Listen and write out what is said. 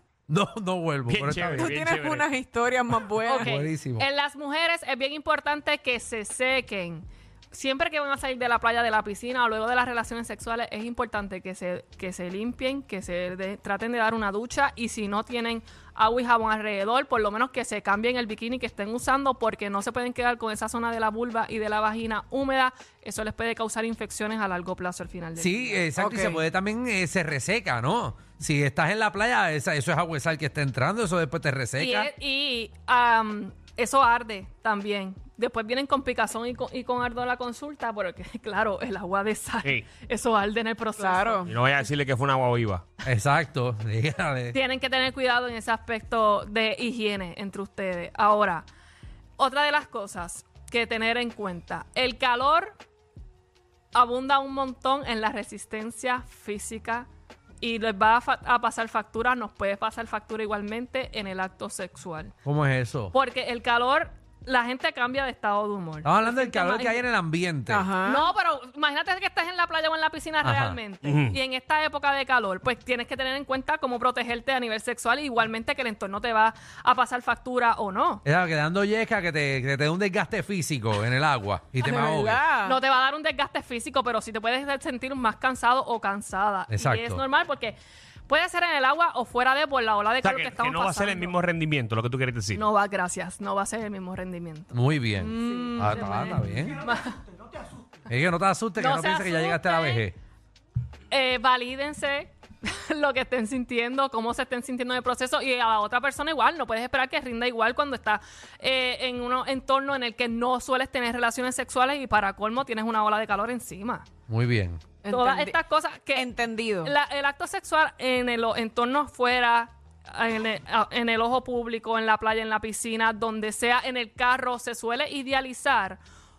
No, no vuelvo, Bien pero está chévere. bien. Tú bien tienes chévere. unas historias más buenas. Ok. Buenísimo. En las mujeres es bien importante que se sequen. Siempre que van a salir de la playa, de la piscina o luego de las relaciones sexuales, es importante que se, que se limpien, que se de- traten de dar una ducha y si no tienen agua y jabón alrededor, por lo menos que se cambien el bikini que estén usando porque no se pueden quedar con esa zona de la vulva y de la vagina húmeda. Eso les puede causar infecciones a largo plazo al final del Sí, día. exacto. Ok. Y se puede también, eh, se reseca, ¿no? Si estás en la playa, esa- eso es agua de sal que está entrando, eso después te Y, reseca. es- y, am, eso arde también. Después vienen con picazón y con, y con ardor a la consulta, porque claro, el agua de sal, Sí. eso arde en el proceso. Claro. Y no vaya a decirle que fue una agua viva. Exacto. dígale. Tienen que tener cuidado en ese aspecto de higiene entre ustedes. Ahora, otra de las cosas que tener en cuenta, el calor abunda un montón en la resistencia física y les va a, fa- a pasar factura, nos puede pasar factura igualmente en el acto sexual. ¿Cómo es eso? Porque el calor la gente cambia de estado de humor. Estamos hablando Te del sientes calor que más- hay en el ambiente. Ajá. No, pero imagínate que estás en la playa o en la piscina ah. Ajá. realmente y en esta época de calor, pues tienes que tener en cuenta cómo protegerte a nivel sexual, igualmente que el entorno te va a pasar factura o no. Esa, quedando yesca que te, que te dé un desgaste físico en el agua y te De me ahogue. verdad. No te va a dar un desgaste físico, pero sí te puedes sentir más cansado o cansada. Exacto. Y es normal porque puede ser en el agua o fuera de por la ola de O sea, calor que, que, que estamos no va a ser el pasando. mismo rendimiento, lo que tú quieres decir. No va, gracias. No va a ser el mismo rendimiento. Muy bien. Mm, Ah, se está, puede. está bien. Es que no te asustes, que No no, se pienses que ya llegaste a la asusten. vejez. eh, valídense lo que estén sintiendo, cómo se estén sintiendo en el proceso y a la otra persona igual, no puedes esperar que rinda igual cuando está eh, en un entorno en el que no sueles tener relaciones sexuales y para colmo tienes una ola de calor encima. Muy bien. Entendi- Todas estas cosas que Entendido. la- el acto sexual en el o- entorno fuera, en el, a- en el ojo público, en la playa, en la piscina, donde sea, en el carro, se suele idealizar